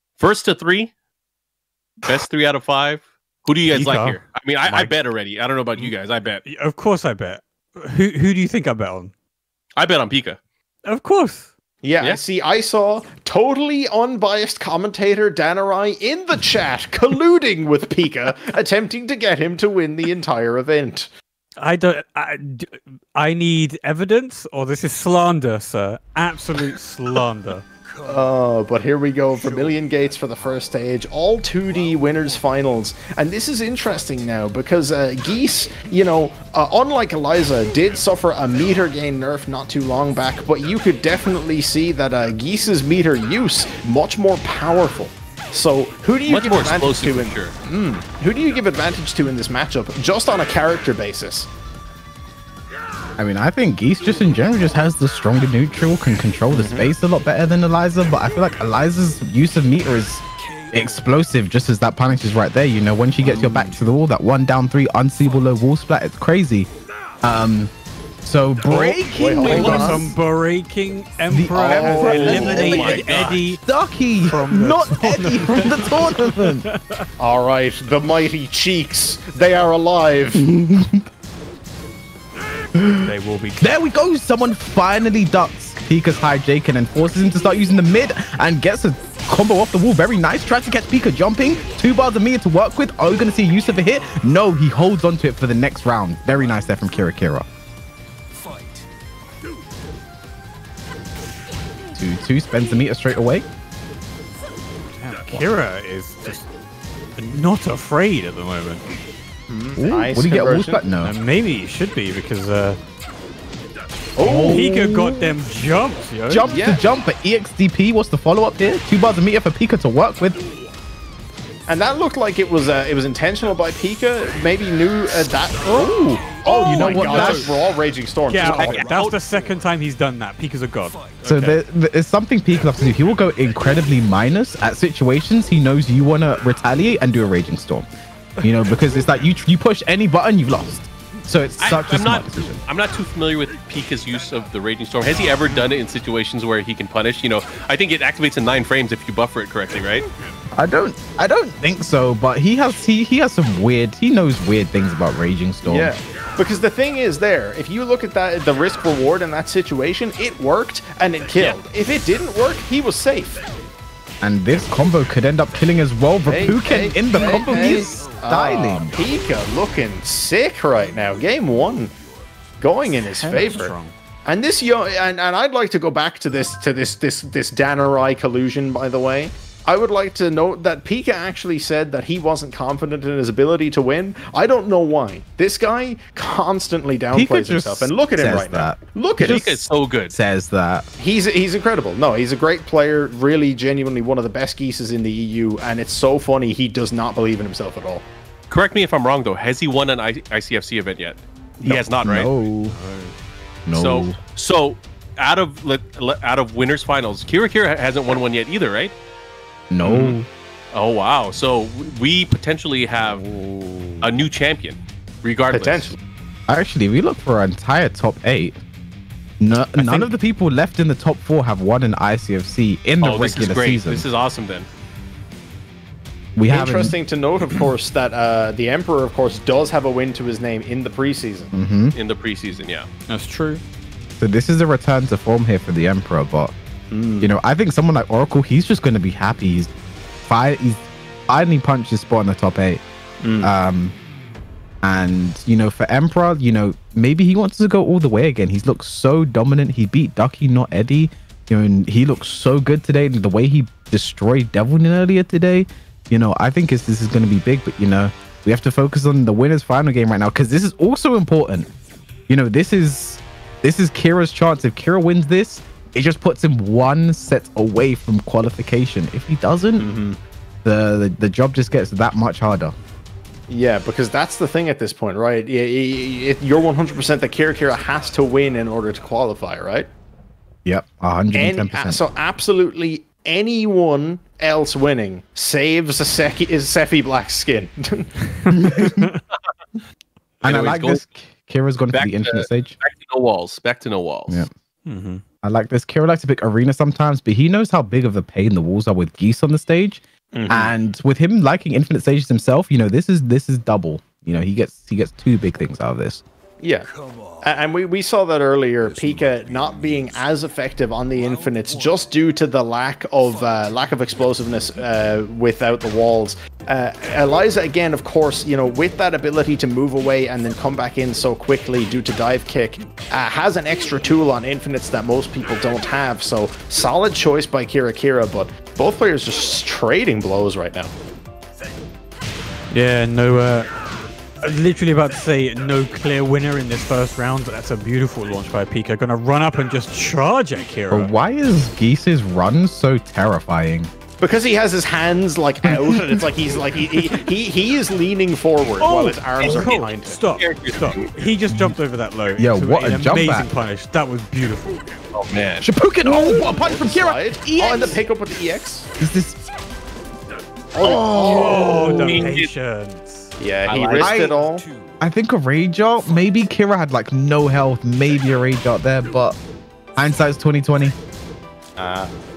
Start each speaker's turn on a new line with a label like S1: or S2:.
S1: first to three, best three out of five. Who do you guys like here? I mean, I, I bet already. I don't know about you guys. I bet.
S2: Of course, I bet. Who who do you think I bet on?
S1: I bet on Pika.
S2: Of course.
S3: Yeah,
S1: Yeah.
S3: see, I saw totally unbiased commentator Danarai in the chat colluding with Pika, attempting to get him to win the entire event.
S2: I don't. I need evidence, or this is slander, sir. Absolute slander.
S3: Oh, but here we go. Vermilion Gates for the first stage. All 2D winners finals. And this is interesting now because uh, Geese, you know, uh, unlike Eliza, did suffer a meter gain nerf not too long back, but you could definitely see that uh, Geese's meter use much more powerful. So who do you
S1: Much
S3: give advantage to in
S1: sure.
S3: who do you give advantage to in this matchup just on a character basis?
S4: I mean, I think Geese just in general just has the stronger neutral, can control the space a lot better than Eliza. But I feel like Eliza's use of meter is explosive, just as that punish is right there. You know, when she gets your back to the wall, that one down three unseeable low wall splat, it's crazy. Um, so breaking
S3: wait,
S2: We
S3: hold
S2: got
S3: on.
S2: some breaking Emperor
S4: Oh,
S2: Emperor
S3: oh
S2: eliminated
S1: God.
S2: Eddie.
S4: Ducky,
S2: From
S4: not Eddie from the tournament.
S3: All right, the mighty cheeks, they are alive.
S2: They will be.
S4: There we go. Someone finally ducks Pika's high Jaken and forces him to start using the mid and gets a combo off the wall. Very nice. Tries to catch Pika jumping. Two bars of meter to work with. Are we going to see use of a hit? No, he holds onto it for the next round. Very nice there from Kira Kira. Two two spends the meter straight away.
S2: Damn, Kira is just not afraid at the moment.
S4: Ooh,
S3: Nice
S4: Would he get wall
S3: conversion.
S4: No.
S2: And maybe he should be because uh,
S3: Oh,
S2: Pika got them jumps, yo.
S4: Jump
S3: Yeah.
S4: to jump, but EXDP. What's the follow up here? Two bars of meter for Pika to work with.
S3: and that looked like it was uh, it was intentional by Pika. Maybe knew uh, that. Oh, oh,
S4: you know what,
S3: God,
S4: that's-
S3: that's raw raging storm.
S2: Get
S3: Just-
S2: That's
S1: out.
S2: the second time he's done that. Pika's a god.
S4: So
S2: Okay.
S4: there, there's something Pika loves to do. He will go incredibly minus at situations he knows you want to retaliate and do a raging storm. You know, because it's like you you push any button, you've lost. So it's such a
S1: I'm
S4: smart
S1: not.
S4: decision.
S1: I'm not too familiar with Pika's use of the Raging Storm. Has he ever done it in situations where he can punish? You know, I think it activates in nine frames if you buffer it correctly, right?
S4: I don't I don't think so, but he has he he has some weird he knows weird things about raging storm.
S3: Yeah, because the thing is, there, if you look at that, the risk reward in that situation, it worked and it killed. If it didn't work, he was safe.
S4: And this combo could end up killing as well.
S3: Hey,
S4: Reppuken
S3: hey,
S4: in the
S3: hey,
S4: combo,
S3: hey.
S4: he's styling.
S3: Ah, Pika looking sick right now. Game one, going in his favor.
S2: strong.
S3: And this young, and, and I'd like to go back to this to this this this Danarai collusion. By the way, I would like to note that Pika actually said that he wasn't confident in his ability to win. I don't know why. This guy constantly downplays himself, and look at him
S4: says
S3: right
S4: that.
S3: now. Look at him.
S1: Pika is so good.
S4: Says that.
S3: He's he's incredible. No, he's a great player. Really, genuinely one of the best geeses in the EU, and it's so funny he does not believe in himself at all.
S1: Correct me if I'm wrong, though. Has he won an I- ICFC event yet? He has not, right?
S4: No. No.
S1: So, so out of let, let- out of winners finals, Kira Kira hasn't won one yet either, right?
S4: No.
S1: Oh wow! So we potentially have a new champion, regardless.
S3: Potentially.
S4: Actually, we look for our entire top eight. No, none
S1: think-
S4: of the people left in the top four have won an ICFC in the
S1: Oh, this is
S4: regular
S1: great.
S4: season.
S1: This is awesome. Then
S4: we have
S3: Interesting to note, of course, that uh, the Emperor, of course, does have a win to his name in the preseason.
S4: Mm-hmm.
S1: in the preseason, yeah.
S2: That's true.
S4: So this is a return to form here for the Emperor, but you know, I think someone like Oracle, he's just going to be happy. He's fi- he's finally punched his spot in the top eight. Um, and you know, for Emperor, you know, maybe he wants to go all the way again. He's looked so dominant. He beat Ducky, not Eddie. You know, and he looks so good today. And the way he destroyed Devilin earlier today, you know, I think it's, this is going to be big. But you know, we have to focus on the winners final game right now because this is also important. You know, this is this is Kira's chance. If Kira wins this, it just puts him one set away from qualification. If he doesn't, the, the the job just gets that much harder.
S3: Yeah, because that's the thing at this point, right? Y- y- y- You're 100% that Kira Kira has to win in order to qualify, right?
S4: Yep, 110.
S3: Any, so absolutely anyone else winning saves a Seki, is Sephi Black's skin.
S4: And I like
S1: go
S4: this. Kira's gone for
S1: back
S4: the
S1: to-
S4: infinite stage.
S1: Back to no walls. Back to no walls.
S4: Yeah.
S2: hmm
S4: I like this. Kira likes to pick arena sometimes, but he knows how big of a pain the walls are with geese on the stage.
S3: Mhm.
S4: And with him liking infinite stages himself, you know, this is this is double. You know, he gets he gets two big things out of this.
S3: Yeah. And we, we saw that earlier, Pika not being as effective on the infinites just due to the lack of uh, lack of explosiveness uh, without the walls. Uh, Eliza again, of course, you know, with that ability to move away and then come back in so quickly due to dive kick, uh, has an extra tool on infinites that most people don't have. So solid choice by Kira Kira, but both players just trading blows right now.
S2: Yeah, no. Uh, literally about to say no clear winner in this first round. but That's a beautiful launch by Pika. Gonna run up and just charge at
S4: But
S2: Kira.
S4: why is Geese's run so terrifying?
S3: Because he has his hands like out, and it's like he's like he he, he, he is leaning forward while his arms
S2: oh,
S3: are
S2: cool.
S3: behind him.
S2: Stop. Stop. He just jumped over that low.
S4: Yeah, what
S2: an
S4: a jump
S2: amazing
S4: back.
S2: punish. That was beautiful.
S1: Oh man.
S4: Shippuken! Oh, what a punch from Kira!
S3: Slide. Oh, and the pick up with the EX.
S4: Is this?
S2: Oh, the patience.
S3: Yeah, he
S1: like-
S3: risked
S4: I-
S3: it all.
S4: I think a rage art. Maybe Kira had like no health. Maybe a rage art there, but hindsight's twenty twenty.
S3: Uh,